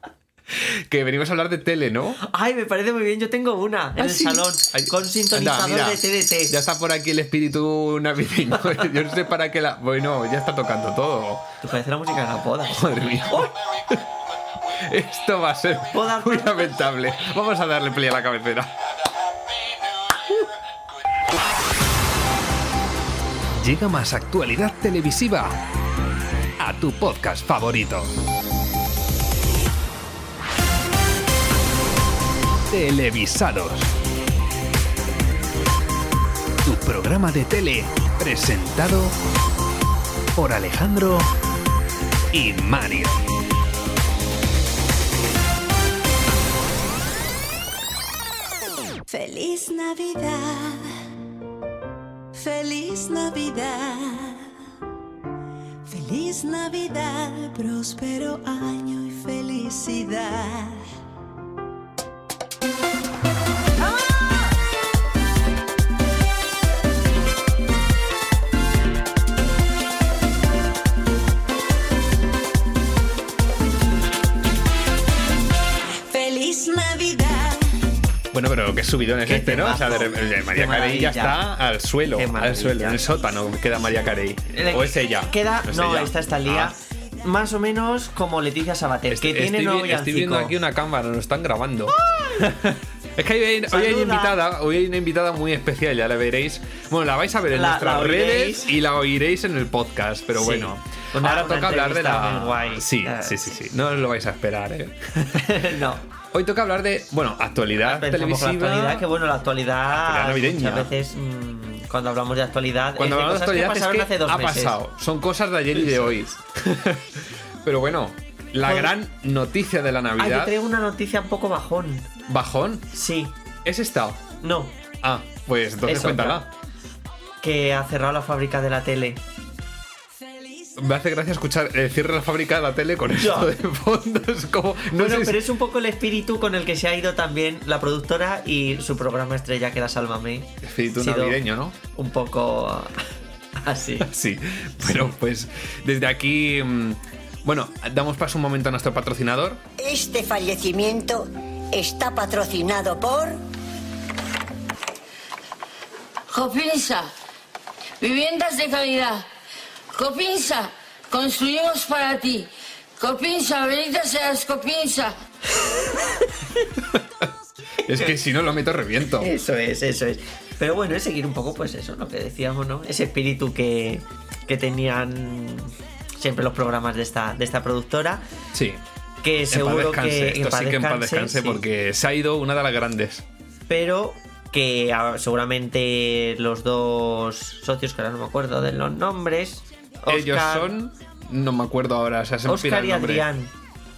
que venimos a hablar de tele, ¿no? Ay, me parece muy bien. Yo tengo una en Ah, el sí. salón Ay, con sintonizador anda, mira, de TDT. Ya está por aquí el espíritu navideño. Yo no sé para qué la. Bueno, ya está tocando todo. Te parece la música de la poda. Madre mía. Esto va a ser Podar. muy lamentable. Vamos a darle play a la cabecera. Llega más actualidad televisiva a tu podcast favorito. Televisados. Tu programa de tele presentado por Alejandro y Mario. Feliz Navidad, feliz Navidad, feliz Navidad, próspero año y felicidad. Feliz Navidad. Bueno, pero qué subidón es Qué este, ¿no? O sea, de temazo. repente, María Qué Carey ya maravilla. está al suelo, Qué al maravilla. suelo, en el sótano queda María Carey. Le- ¿O es ella? Queda, es no, ella. esta está Lía. Ah. Más o menos como Leticia Sabater, Est- que tiene vi- novia Este, estoy viendo aquí una cámara, nos están grabando. Es que hoy hay, hoy hay Saluda. invitada, hoy hay una invitada muy especial, ya la veréis. Bueno, la vais a ver en La- nuestras la redes oiréis. y la oiréis en el podcast, pero Sí. bueno. Una- ahora una toca hablar de entrevista la. muy guay. Sí, Ah. sí, sí, sí. No os lo vais a esperar, ¿eh? no, Hoy toca hablar de, bueno, actualidad pensamos Ah, televisiva. con la actualidad, que bueno, la actualidad actualidad. navideña. Muchas veces mm, cuando hablamos de actualidad, Cuando es de hablamos de cosas actualidad que es pasaron que hace dos ha meses. pasado. Son cosas de ayer y de hoy. Pero bueno, la Joder. gran noticia de la Ah, Pues- yo Navidad, traigo una noticia un poco bajón. bajón, Sí, es esta. no, Ah, pues entonces Es otra. cuéntala. que ha cerrado la fábrica de la tele. Me hace gracia escuchar el cierre de la fábrica de la tele con esto Ya. de fondo. Es como. No Bueno, sé si- pero es un poco el espíritu con el que se ha ido también la productora y su programa estrella, que era Sálvame. Espíritu Ha sido navideño, ¿no? Un poco así. Sí, pero pues desde aquí. mm, Bueno, damos paso un momento a nuestro patrocinador. Este fallecimiento está patrocinado por... Copinsa, viviendas de calidad. Copinsa, construimos para ti. Copinsa, benditas seas Copinsa. Es que si no lo meto, reviento. Eso es, eso es. Pero bueno, es seguir un poco, pues eso, lo que decíamos, ¿no? Ese espíritu que, que tenían siempre los programas de esta, de esta productora. Sí. Que En paz seguro descanse. que. Esto sí que en paz descanse sí. porque se ha ido una de las grandes. Pero que ah, seguramente los dos socios, que ahora no me acuerdo de los nombres. Ellos Oscar- son. No me acuerdo ahora. O sea, se me pira Oscar el y nombre. Adrián.